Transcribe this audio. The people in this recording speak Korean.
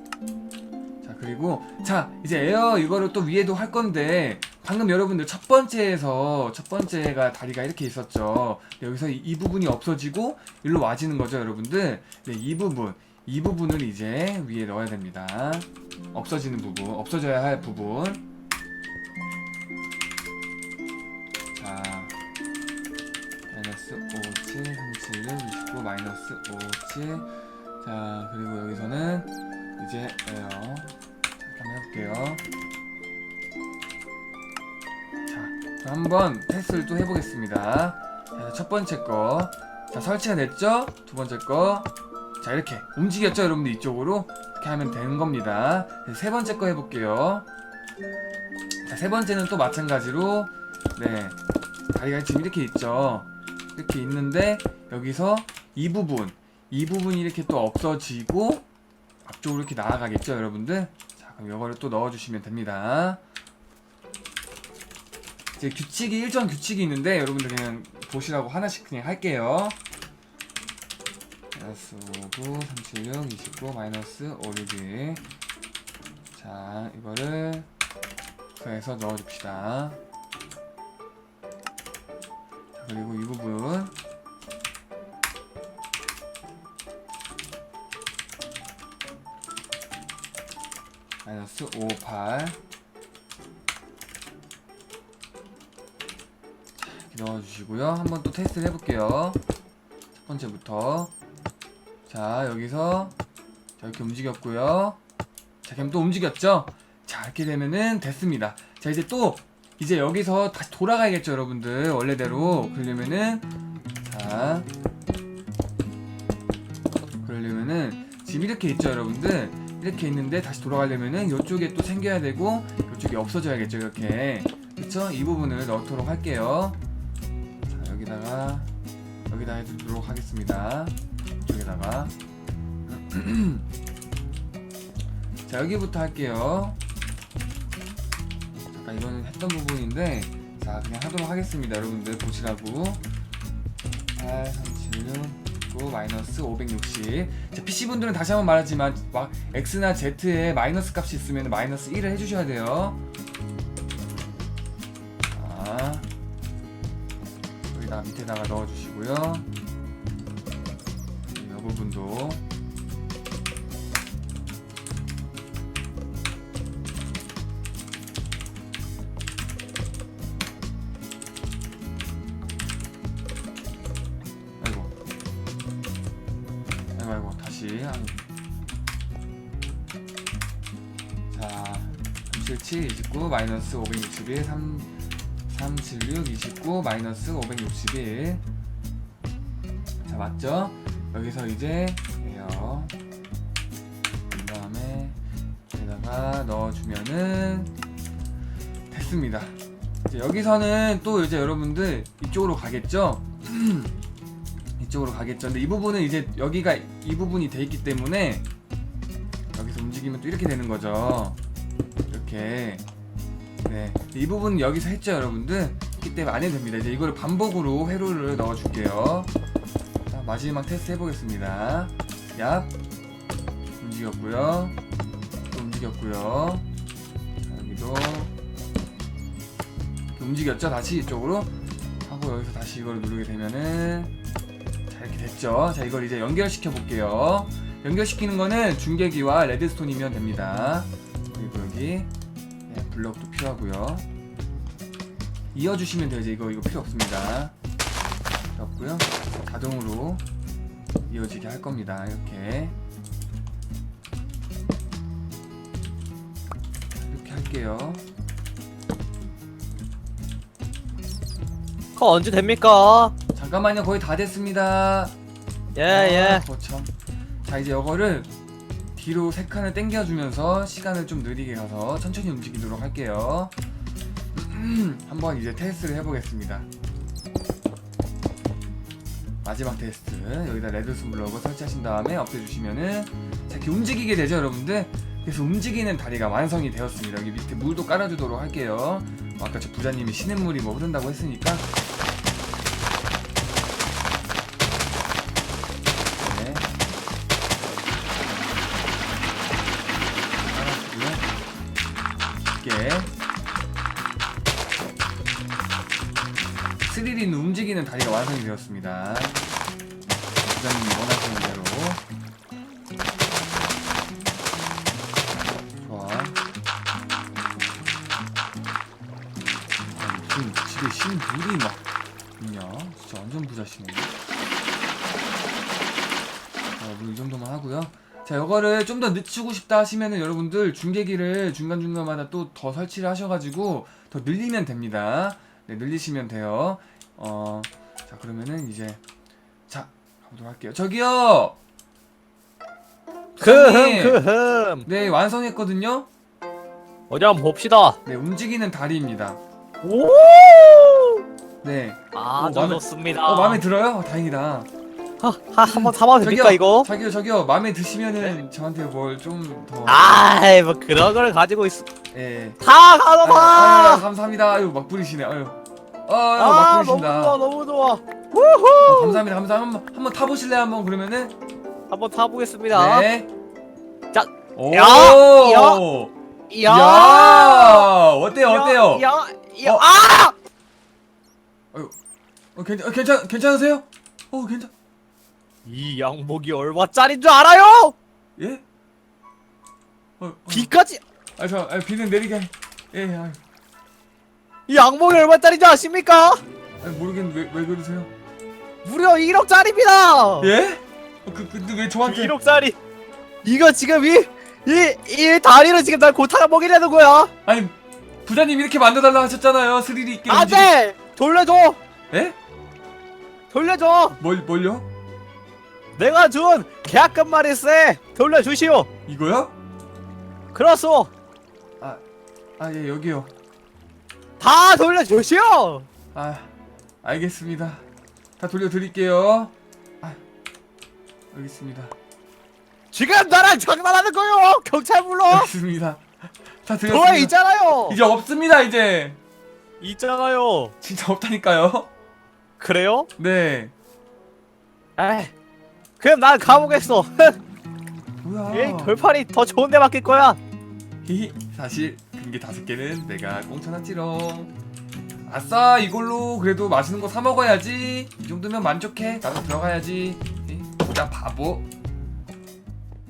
자, 그리고, 자, 이제 에어 이거를 또 위에도 할 건데, 방금 여러분들 첫 번째에서, 첫 번째가 다리가 이렇게 있었죠. 여기서 이, 이 부분이 없어지고, 일로 와지는 거죠, 여러분들. 네, 이 부분. 이 부분을 이제 위에 넣어야 됩니다. 없어지는 부분, 없어져야 할 부분. 자, 마이너스 57, 37, 29, 마이너스 57. 자, 그리고 여기서는 이제 에어. 잠깐 해볼게요. 자, 한번 테스트를 또 해보겠습니다. 자, 첫 번째 거. 자, 설치가 됐죠? 두 번째 거. 자, 이렇게 움직였죠, 여러분들 이쪽으로? 이렇게 하면 되는 겁니다. 네, 세 번째 거 해볼게요. 자, 세 번째는 또 마찬가지로, 네. 다리가 지금 이렇게 있죠. 이렇게 있는데 여기서 이 부분, 이 부분이 이렇게 또 없어지고 앞쪽으로 이렇게 나아가겠죠, 여러분들? 자, 그럼 이거를 또 넣어주시면 됩니다. 이제 규칙이 일정 규칙이 있는데 여러분들 그냥 보시라고 하나씩 그냥 할게요. 마이너스 5, 376, 29, 마이너스 5, 6, 1. 자, 이거를 그래서 넣어줍시다. 자, 그리고 이 부분 마이너스 5, 8 넣어주시고요. 한번 또 테스트를 해볼게요. 첫 번째부터. 자, 여기서 자, 이렇게 움직였고요. 자, 그럼 또 움직였죠? 자, 이렇게 되면은 됐습니다. 자, 이제 또 이제 여기서 다시 돌아가야겠죠, 여러분들. 원래대로. 그러려면은 자. 그러려면은 지금 이렇게 있죠, 여러분들. 이렇게 있는데 다시 돌아가려면은 이쪽에 또 생겨야 되고 이쪽이 없어져야겠죠, 이렇게. 그쵸? 이 부분을 넣도록 할게요. 자, 여기다가 여기다 해두도록 하겠습니다. 이쪽에다가 자, 여기부터 할게요. 잠깐 이거는 했던 부분인데 자, 그냥 하도록 하겠습니다. 여러분들 보시라고. 8, 3, 7, 6, 9, 마이너스 560. 자, PC분들은 다시 한번 말하지만 막 X나 Z에 마이너스 값이 있으면 마이너스 1을 해주셔야 돼요. 밑에다가 넣어주시고요. 이 부분도 아이고 아이고 아이고 다시. 자 377 29 마이너스 561 3 376 29 마이너스 561 자 맞죠? 여기서 이제 해요 그 다음에 여기다가 넣어주면은 됐습니다 이제 여기서는 또 이제 여러분들 이쪽으로 가겠죠? 이쪽으로 가겠죠. 근데 이 부분은 이제 여기가 이 부분이 돼 있기 때문에 여기서 움직이면 또 이렇게 되는 거죠. 이렇게. 네. 이 부분 여기서 했죠, 여러분들. 그렇기 때문에 안 해도 됩니다. 이제 이거를 반복으로 회로를 넣어 줄게요. 자, 마지막 테스트 해 보겠습니다. 얍. 움직였고요. 또 움직였고요. 자, 여기도 움직였죠, 다시 이쪽으로. 하고 여기서 다시 이걸 누르게 되면은 자 이렇게 됐죠 자 이걸 이제 연결시켜 볼게요 연결시키는 거는 중계기와 레드스톤이면 됩니다 그리고 여기 네, 블럭도 필요하고요. 이어주시면 돼요. 이제 이거 이거 필요 없습니다. 없고요. 자동으로 이어지게 할 겁니다. 이렇게. 이렇게 할게요. 그거 언제 됩니까? 잠깐만요. 거의 다 됐습니다. 예, 예. 아, 거참. 자 이제 이거를 뒤로 세 칸을 당겨주면서 시간을 좀 느리게 가서 천천히 움직이도록 할게요. 한번 이제 테스트를 해보겠습니다. 마지막 테스트 여기다 레드슨 블럭을 설치하신 다음에 엎드려주시면은 자 이렇게 움직이게 되죠 여러분들 그래서 움직이는 다리가 완성이 되었습니다 여기 밑에 물도 깔아주도록 할게요 뭐 아까 저 부자님이 시냇물이 뭐 흐른다고 했으니까 깔아주고요 쉽게 스릴 있는 움직이는 다리가 완성이 되었습니다. 부장님이 원하시는 대로. 좋아. 아, 무슨 집에 신 물이 막 있냐? 진짜 완전 부자시네. 자, 물이 정도만 하고요. 자, 이거를 좀 더 늦추고 싶다 하시면은 여러분들 중계기를 중간중간마다 또 더 설치를 하셔가지고 더 늘리면 됩니다. 네, 늘리시면 돼요. 어, 자, 그러면은 이제, 자, 가보도록 할게요. 저기요! 크흠! 크흠. 네, 완성했거든요? 어디 한번 봅시다. 네, 움직이는 다리입니다. 오! 네. 아, 오, 저 마음에- 좋습니다. 어, 마음에 들어요? 어, 다행이다. 하, 하, 한번 사봐도 됩니까, 이거? 저기요, 저기요. 마음에 드시면은 저한테 뭘 좀 더. 아이, 뭐 그런 걸 가지고 있어. 예. 다 아유, 아유, 가져봐! 감사합니다. 아유, 막 부리시네. 아유. 아유, 막 아, 너무 부리신다. 좋아, 너무 좋아. 어, 감사합니다. 감사합니다. 한번 한번 타보실래요? 한번 그러면은. 한번 타보겠습니다. 네. 자, 오. 야, 야. 야! 어때요? 어때요? 야, 야, 어? 아! 어, 괜찮 괜찮 괜찮으세요? 어, 괜찮. 이 양복이 얼마짜린 줄 알아요? 예? 어, 어. 비까지 아, 저 아, 비는 내리게. 예, 아, 이 양복이 얼마짜린지 아십니까? 아니, 모르겠는데 왜, 왜 그러세요? 무려 1억짜리입니다. 예? 어, 그 근데 왜 저한테 1억짜리. 이거 지금 이이이 다리로 지금 날 고타가 먹이려는 거야. 아니 부자님 이렇게 만들어달라 하셨잖아요 스릴이 있게 안돼. 돌려줘. 예? 돌려줘. 뭘 뭘요? 내가 준 계약금 말일세. 돌려주시오. 이거요? 그렇소. 아 예 여기요 다 돌려주시오. 아 알겠습니다 다 돌려드릴게요 아 알겠습니다 지금 나랑 장난하는 거요. 경찰 불러. 알겠습니다 다 도에 드렸습니다 있잖아요. 이제 없습니다 이제 있잖아요. 진짜 없다니까요 그래요? 네 에이. 그럼 난 가보겠어. 뭐야? 이 돌판이 더 좋은 데 맡길 거야. 히히. 사실 금괴 다섯 개는 내가 꽁쳐놨지롱 아싸 이걸로 그래도 맛있는 거 사 먹어야지. 이 정도면 만족해. 나도 들어가야지. 히, 야 바보.